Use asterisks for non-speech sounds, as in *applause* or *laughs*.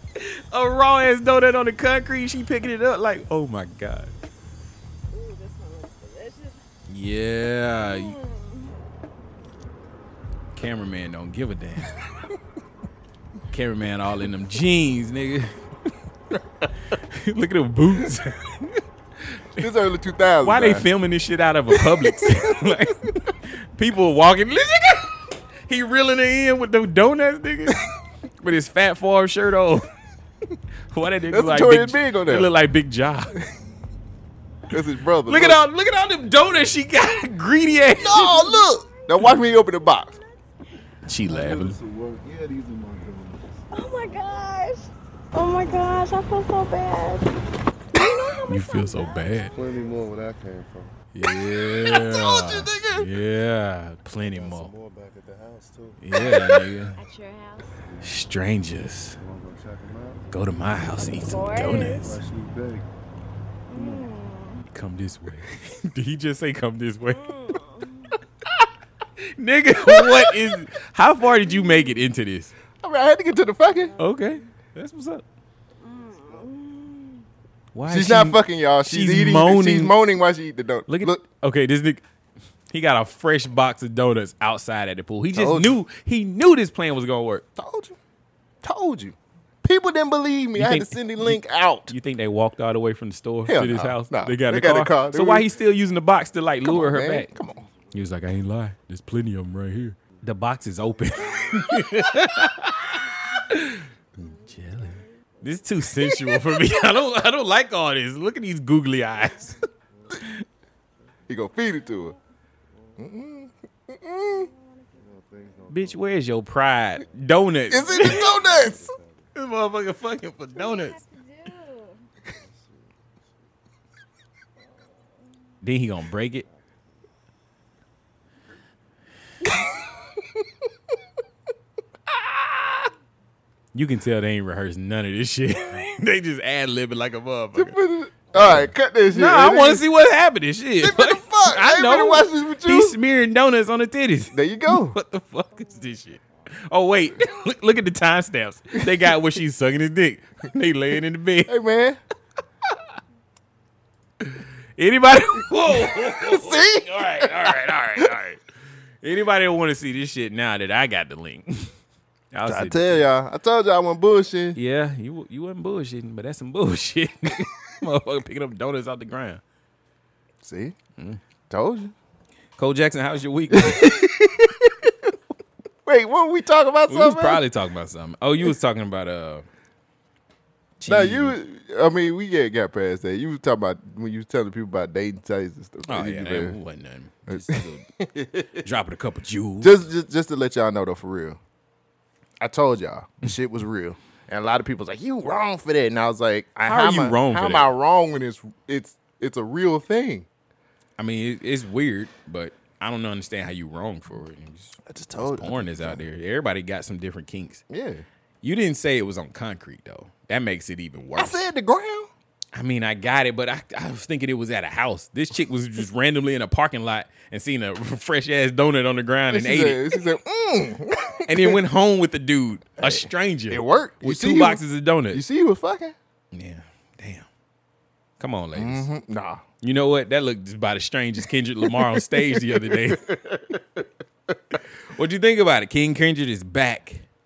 A raw ass donut on the concrete. She picking it up like, oh my god. Ooh, this one looks delicious. Mm. Yeah. you- Cameraman don't give a damn. *laughs* Cameraman all in them jeans, nigga. *laughs* Look at them boots. This early 2000s. Why they man. filming this shit out of a *laughs* Publix? *laughs* like, people walking. Listen, nigga. he reeling it in with the donuts, *laughs* nigga, with his fat farm shirt on. *laughs* Why that nigga That's look like Victoria's big, Big on there. He look like Big Job. *laughs* That's his brother. look at all, look at all them donuts she got. *laughs* Greedy ass. Oh look! Now watch me open the box. She laughing. Yeah, these are my donuts. Oh my gosh. Oh my gosh, I feel so bad. You feel so bad. Plenty more where that came from. *laughs* Yeah. Yeah. Plenty more. More back at the house too. Yeah, nigga. *laughs* At your house? Strangers. You wanna go check them Go to my house and eat some Boy. out? donuts. Freshly baked. Come this way. *laughs* Did he just say come this way? Mm. *laughs* nigga, what is how far did you make it into this? I mean, I had to get to the fucking. Okay. That's what's up. Why She's she- not fucking y'all. She's, she's eating. She's moaning. moaning while she eat the donut. Look at okay, this nigga. He got a fresh box of donuts outside at the pool. He just Told you. knew he knew this plan was gonna work. Told you. Told you. People didn't believe me. You I had to think- send the you- link out. You think they walked all the way from the store Hell to this no, house? no. They got, They in the got car. in the car. They So was- why he still using the box to like lure her Man, back? Come on. He was like, I ain't lying. There's plenty of them right here. The box is open. *laughs* Jelly. This is too sensual for me. *laughs* I don't I don't like all this. Look at these googly eyes. *laughs* He gonna feed it to her. Bitch, where's your pride? Donuts. It's in the donuts. *laughs* this motherfucker fucking for donuts. Then he gonna break it. you can tell they ain't rehearsed none of this shit. *laughs* they just ad libbing like a motherfucker. All right, cut this shit. No, I want to see what happening. Shit, what *laughs* the fuck? I ain't finna watch this with you. He's smearing donuts on the titties. There you go. What the fuck is this shit? Oh wait, *laughs* look, look at the timestamps. They got where she's sucking his dick. *laughs* They laying in the bed. Hey man, *laughs* Anybody? *laughs* Whoa. see? all right, all right, all right, all right. Anybody want to see this shit now that I got the link? *laughs* I'll I send it to tell y'all, I told y'all I wasn't bullshitting. Yeah, you you wasn't bullshitting, but that's some bullshit. Motherfucker picking up donuts out the ground. See, Mm-hmm. told you. Cole Jackson, how's your *laughs* week? we Wait, what were we talking about? was Something? probably talking about something. Oh, you was talking about uh. no, cheese. you. I mean, we yeah, got past that. You was talking about when you was telling people about dating sites and stuff. Oh You yeah, do that that. wasn't *laughs* nothing. Just a little- dropping a couple jewels. just, just just to let y'all know though, for real, I told y'all the shit was real, and a lot of people was like, "You wrong for that," and I was like, I- How are am you I- wrong How for am that? I wrong when it's it's it's a real thing?" I mean, it, it's weird, but I don't understand how you wrong for it. It's- I just told you. Porn is out there. Everybody got some different kinks. Yeah, You didn't say it was on concrete though. That makes it even worse. I said the ground. I mean, I got it, but I, I was thinking it was at a house. This chick was just randomly in a parking lot and seen a *laughs* fresh ass donut on the ground and she ate said, it, She said, mm. and then went home with the dude, a stranger. "It worked." You with see two he was- boxes of You donuts. see, he was fucking. Yeah, damn. Come on, ladies. Mhm. Nah, You know what? That looked about as strange as Kendrick Lamar on stage the other day. What'd you think about it? King Kendrick is back.